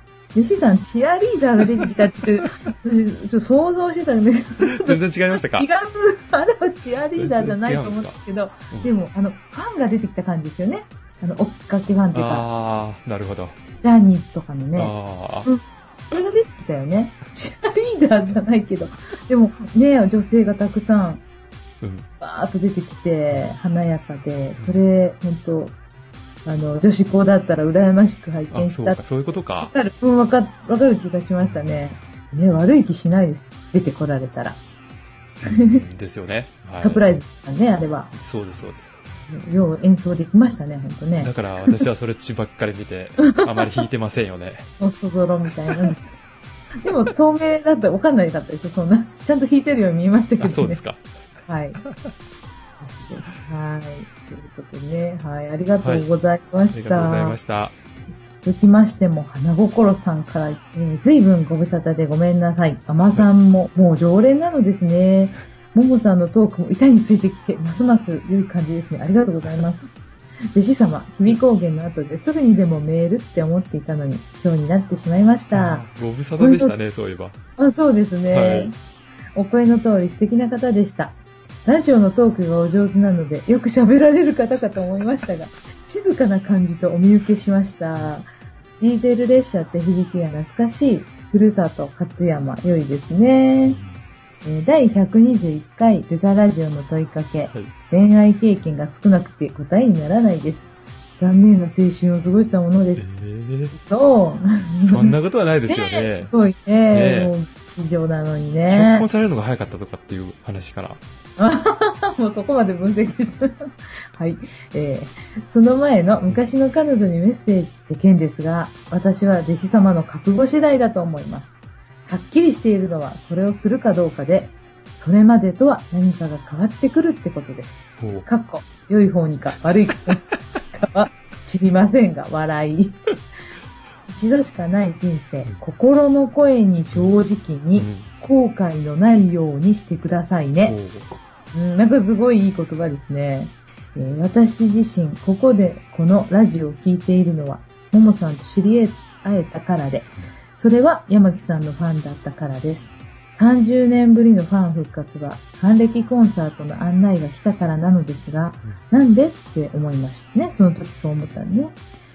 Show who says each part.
Speaker 1: 西さん、チアリーダーが出てきたって、ちょ想像してたんで、
Speaker 2: 全然違いましたか？
Speaker 1: 違う、あれはチアリーダーじゃないと思うんですけど、うん、でも、あの、ファンが出てきた感じですよね。あの、追っかけファンっていうか。
Speaker 2: ああ、なるほど。
Speaker 1: ジャニーズとかのね。ああ、うん。それが出てきたよね。チアリーダーじゃないけど。でも、ね、女性がたくさん
Speaker 2: うん。
Speaker 1: バーっと出てきて、華やかで、それ、ほんと、あの、女子校だったら羨ましく拝
Speaker 2: あ、
Speaker 1: 見した
Speaker 2: そうか、そういうこと
Speaker 1: わ
Speaker 2: か。
Speaker 1: かる、うん、わか、わかる気がしましたね。ね、悪い気しないです。出てこられたら。
Speaker 2: うんですよね。はい。
Speaker 1: サプライズだね、あれは。
Speaker 2: そうです、そうです。
Speaker 1: よう演奏できましたね、ほんとね
Speaker 2: だ。から私はそれっちばっかり見て、あまり弾いてませんよね。
Speaker 1: おそぞろみたいな。でも、透明だったらわかんないかったですよ、そんな。ちゃんと弾いてるように見えましたけど
Speaker 2: あ、
Speaker 1: ね。
Speaker 2: そうですか。
Speaker 1: はい。はい。ということでね、はい、ありがとうございま
Speaker 2: あ
Speaker 1: した。
Speaker 2: りがとうございました。
Speaker 1: 続きましても、花心さんから、えー、随分ご無沙汰でごめんなさい。甘さんも、もう常連なのですね。ももさんのトークも板についてきて、ますます良い感じですね。ありがとうございます。弟子様、日々高原の後ですぐにでもメールって思っていたのに、今日になってしまいました。
Speaker 2: ご無沙汰でしたね、そういえば。
Speaker 1: あ、そうですね。
Speaker 2: はい
Speaker 1: お声の通り素敵な方でした。ラジオのトークがお上手なので、よく喋られる方かと思いましたが、静かな感じとお見受けしました。ディーゼル列車って響きが懐かしい。ふるさと勝山、良いですね。えー第121回ルガラジオの問いかけ、
Speaker 2: はい。
Speaker 1: 恋愛経験が少なくて答えにならないです。残念な青春を過ごしたもの
Speaker 2: え
Speaker 1: です。
Speaker 2: ー、
Speaker 1: そう。
Speaker 2: そんなことはないですよ
Speaker 1: ね す。ごいね。
Speaker 2: ねえ
Speaker 1: もう以上なのに
Speaker 2: 結
Speaker 1: ね
Speaker 2: 婚。されるのが早かったとかっていう話から。
Speaker 1: もうそこまで分析です。はい。えー、その前の昔の彼女にメッセージって件ですが、私は弟子様の覚悟次第だと思います。はっきりしているのはそれをするかどうかで、それまでとは何かが変わってくるってことです。かっこ、良い方にか悪い方にかは知りませんが、笑い。一度しかない人生、心の声に正直に、
Speaker 2: うん
Speaker 1: 後悔のないようにしてくださいね。
Speaker 2: ほう
Speaker 1: うん、なんかすごいいい言葉ですね。えー私自身、ここでこのラジオを聞いているのは、ももさんと知り合えたからで、それは山木さんのファンだったからです。30年ぶりのファン復活は、還暦コンサートの案内が来たからなのですが、なんでって思いましたね。その時そう思ったんね。